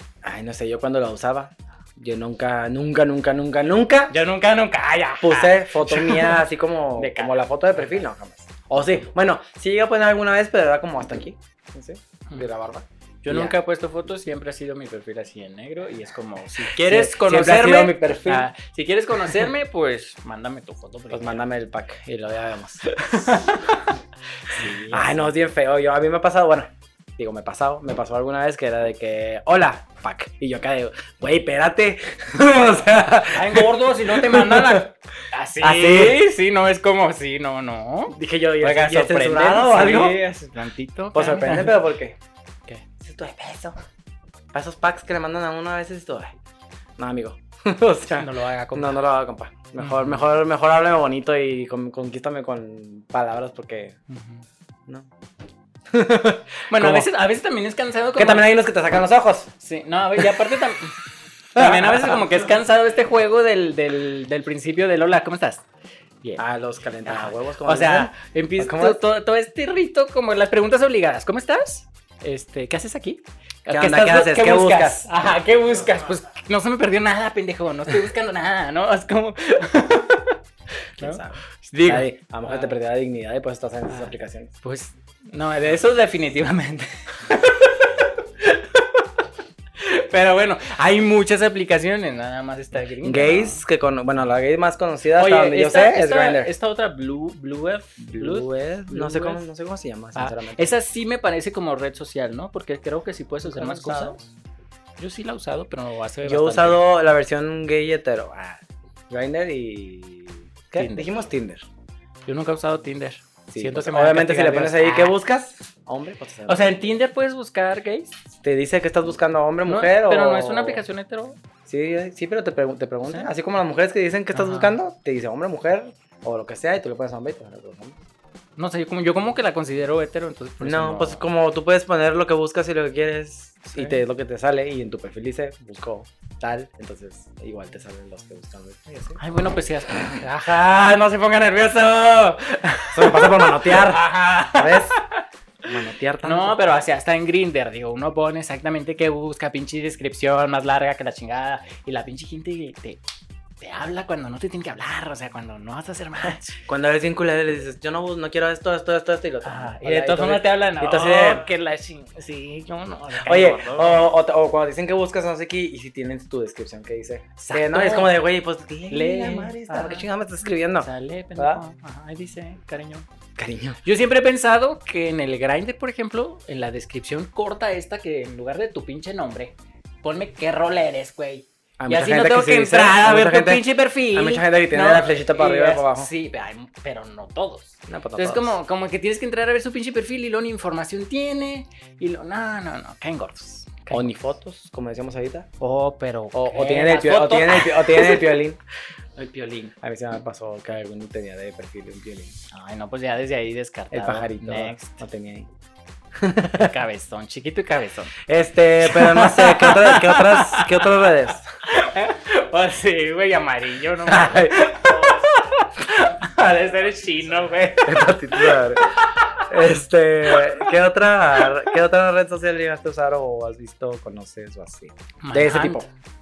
Ay, no sé, yo cuando la usaba, yo nunca, nunca, nunca, nunca, nunca Yo nunca, nunca, ay, ya. puse foto mía así como, De cara. como la foto de perfil, no, jamás. O sí, bueno, sí llegué a poner alguna vez, pero era como hasta aquí, no sé, de la barba. Yo Ya. nunca he puesto fotos, siempre ha sido mi perfil así en negro y es como, si quieres siempre ha sido mi conocerme, perfil. ah, si quieres conocerme, pues mándame tu foto. Pues primero. mándame el pack y lo ya vemos. Sí, Ay, Ah, no, es bien feo. Yo, a mí me ha pasado, bueno, digo, me ha pasado, me pasó alguna vez que era de que, hola, pack. Y yo acá de, güey, espérate. o sea, Ay, gordo, si no te mandan la... así, Ah, Así. sí, no es como, sí, no, no. dije yo, ¿y Oiga, es- y es sorprende, censurado o sí, algo? es tantito. Pues sorprende, pero ¿por qué? ¿Qué? Es tu de peso. Para esos packs que le mandan a uno a veces, tú, ay, no, amigo. o sea, No lo haga como... no, no lo hago, compa. Mejor, mejor, mejor háblame bonito y con- conquístame con palabras porque, Ujú. no. Bueno, a ¿Cómo? veces, a veces también es cansado como... Que también hay unos que te sacan los ojos. Sí, no, a ver, y aparte tam- también a veces como que es cansado este juego del, del, del principio del hola, ¿cómo estás? Bien. Ah, los calentahuevos. como O sea, dicen. empieza ¿Cómo to- es? todo, todo este rito como las preguntas obligadas. ¿Cómo estás? Este, ¿qué haces aquí? ¿Qué onda? ¿Qué haces? ¿Qué buscas? Ajá, ¿qué buscas? Pues no se me perdió nada, pendejo. No estoy buscando nada, ¿no? Es como. ¿quién ¿no? sabe? Digo, Nadie- a lo mejor Ah. te perdió la dignidad y pues estás en esas aplicaciones. pues no, de eso definitivamente. Pero bueno, hay muchas aplicaciones, nada más está Grindr. Gays, que con, bueno, la gay más conocida Oye, hasta donde esta, yo sé esta- es Grindr. esta otra Blue, Blue F, Blue, Blue Ed, no, Blue sé cómo, Ed. no sé cómo se llama, Ah, sinceramente. esa sí me parece como red social, ¿no? Porque creo que sí puedes hacer ¿Nunca más la has usado? cosas. Yo sí la he usado, pero hace Yo he bastante. usado la versión gay hetero. Ah, Grindr y. ¿Qué? Tinder. Dijimos Tinder. Yo nunca he usado Tinder. Sí, Siento pues, que me va a obviamente si le castigar pones Dios. ahí, ¿qué Ah. buscas? Hombre, pues, O sea, en Tinder puedes buscar gays. te dice que estás buscando hombre, ¿no? mujer o... Pero no es una aplicación hetero. Sí, eh, sí, pero te, pregun- te pregunta. Sí. Así como las mujeres que dicen que estás Ajá. buscando, te dice hombre, mujer o lo que sea y tú le pones hombre y te sale hombre. No sé, yo como, yo como que la considero hetero, entonces por eso No, pues como tú puedes poner lo que buscas y lo que quieres Sí. y te es lo que te sale y en tu perfil dice busco tal, entonces igual te salen los que buscan. y así. Ay, bueno, pues sí. as- Ajá, no se ponga nervioso. Se me pasa por manotear, Ajá. ¿ves? Manotear tanto. No, pero así hasta en Grinder, digo, uno pone exactamente qué busca, pinche descripción más larga que la chingada. Y la pinche gente te, te habla cuando no te tiene que hablar, o sea, cuando no vas a hacer más. Cuando eres bien culero le dices, yo no, bus- no quiero esto, esto, esto, esto y lo otro. Ah, y Hola, de todas formas entonces- te hablan, y entonces- eh, "Oh, que la chingada. Sí, yo no. me cae Oye, gordo". o, o- o cuando dicen que buscas no sé qué y si tienen tu descripción que dice. Exacto. Que no, es como de, güey, pues lee, Lee, la madre esta, ajá. ¿qué chingada me estás escribiendo? Sale, ¿verdad? pendejo. Ajá, ahí dice, cariño. Cariño. Yo siempre he pensado que en el grinder, por ejemplo, en la descripción corta esta que en lugar de tu pinche nombre, ponme qué rol eres, güey. Hay Y mucha así no gente tengo se que dice- "Ah, entrar a hay ver tu mucha gente- pinche perfil. Hay mucha gente que tiene No, la flechita para y arriba y para es- abajo. Sí, pero hay- pero no todos. No, pues no Entonces, todos. como, como que tienes que entrar a ver su pinche perfil y lo ni información tiene. Y lo, no, no, no, caen gordos. caen O ni gordos. fotos, como decíamos ahorita. Oh, pero. O, o ¿qué? tienen el Las pio- o fotos- tienen el pi- o tienen el violín. El piolín. A mí se me pasó que alguno tenía de perfil un violín. Ay, no, pues ya desde ahí descartado. El pajarito. Next. No tenía ahí. Cabezón, chiquito y cabezón. Este, pero no sé, ¿qué, otra- qué otras, qué otras redes? Oh, sí, güey, amarillo, no mames. Ha de ser chino, güey. Hepatitis madre. Este, ¿qué otra, ¿qué otra red social llegaste a usar o has visto, conoces o así? De ese tipo.